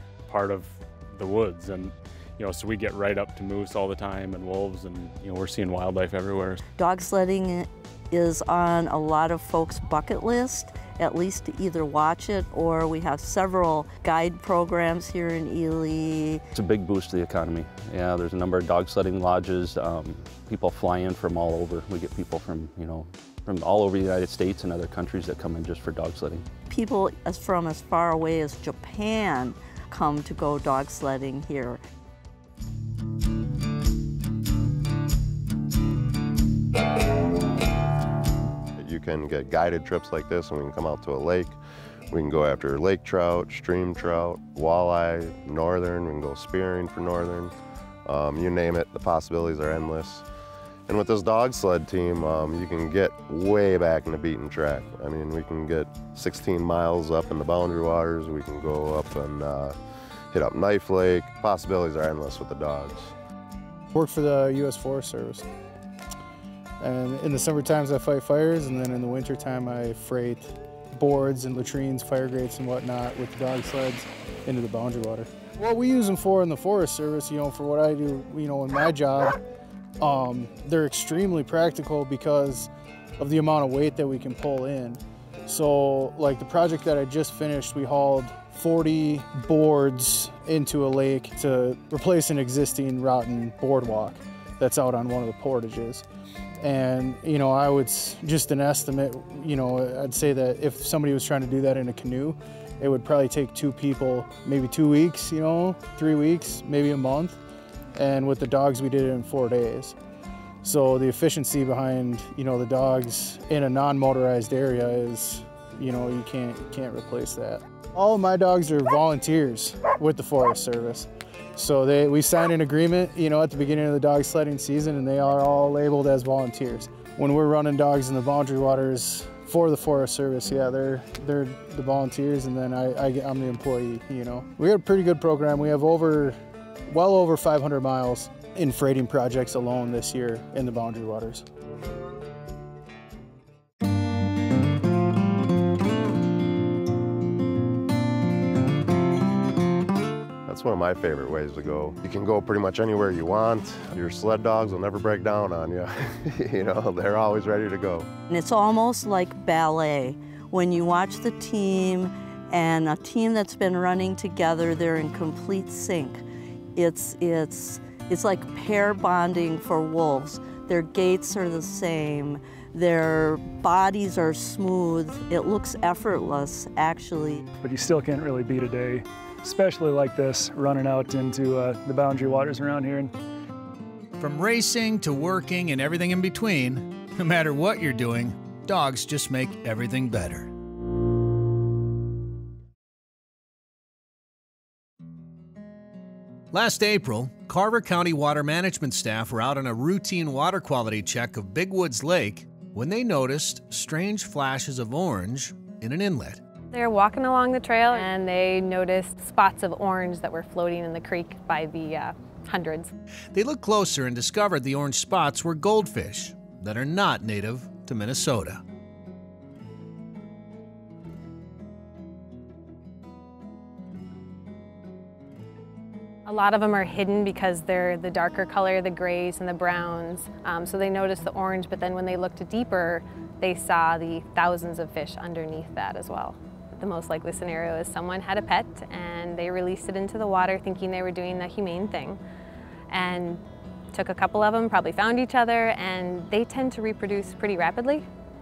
part of the woods and you know so we get right up to moose all the time and wolves and you know we're seeing wildlife everywhere. Dog sledding is on a lot of folks' bucket list at least to either watch it or we have several guide programs here in Ely. It's a big boost to the economy. Yeah, there's a number of dog sledding lodges. Um, people fly in from all over. We get people from, you know, from all over the United States and other countries that come in just for dog sledding. People as from as far away as Japan come to go dog sledding here. Can get guided trips like this and we can come out to a lake. We can go after lake trout, stream trout, walleye, northern. We can go spearing for northern. Um, you name it, the possibilities are endless. And with this dog sled team, um, you can get way back in the beaten track. I mean, we can get 16 miles up in the boundary waters. We can go up and uh, hit up Knife Lake. Possibilities are endless with the dogs. Work for the U.S. Forest Service. And in the summer times I fight fires and then in the winter time I freight boards and latrines, fire grates and whatnot with the dog sleds into the boundary water. What we use them for in the Forest Service, you know, for what I do, you know, in my job, um, they're extremely practical because of the amount of weight that we can pull in. So like the project that I just finished, we hauled 40 boards into a lake to replace an existing rotten boardwalk that's out on one of the portages. And, you know, I would, just an estimate, you know, I'd say that if somebody was trying to do that in a canoe, it would probably take two people, maybe two weeks, you know, three weeks, maybe a month. And with the dogs, we did it in four days. So the efficiency behind, you know, the dogs in a non-motorized area is, you know, you can't, you can't replace that. All of my dogs are volunteers with the Forest Service. So they, we signed an agreement, you know, at the beginning of the dog sledding season and they are all labeled as volunteers. When we're running dogs in the boundary waters for the Forest Service, yeah, they're, they're the volunteers and then I, I, I'm the employee, you know. We have a pretty good program. We have over, well over 500 miles in freighting projects alone this year in the boundary waters. That's one of my favorite ways to go. You can go pretty much anywhere you want. Your sled dogs will never break down on you. you know, they're always ready to go. And it's almost like ballet. When you watch the team and a team that's been running together, they're in complete sync. It's, it's, it's like pair bonding for wolves. Their gaits are the same. Their bodies are smooth. It looks effortless, actually. But you still can't really beat a day especially like this, running out into uh, the boundary waters around here. And From racing to working and everything in between, no matter what you're doing, dogs just make everything better. Last April, Carver County Water Management staff were out on a routine water quality check of Big Woods Lake when they noticed strange flashes of orange in an inlet. They were walking along the trail and they noticed spots of orange that were floating in the creek by the uh, hundreds. They looked closer and discovered the orange spots were goldfish that are not native to Minnesota. A lot of them are hidden because they're the darker color, the grays and the browns. Um, so they noticed the orange, but then when they looked deeper, they saw the thousands of fish underneath that as well. The most likely scenario is someone had a pet and they released it into the water thinking they were doing the humane thing and took a couple of them, probably found each other, and they tend to reproduce pretty rapidly.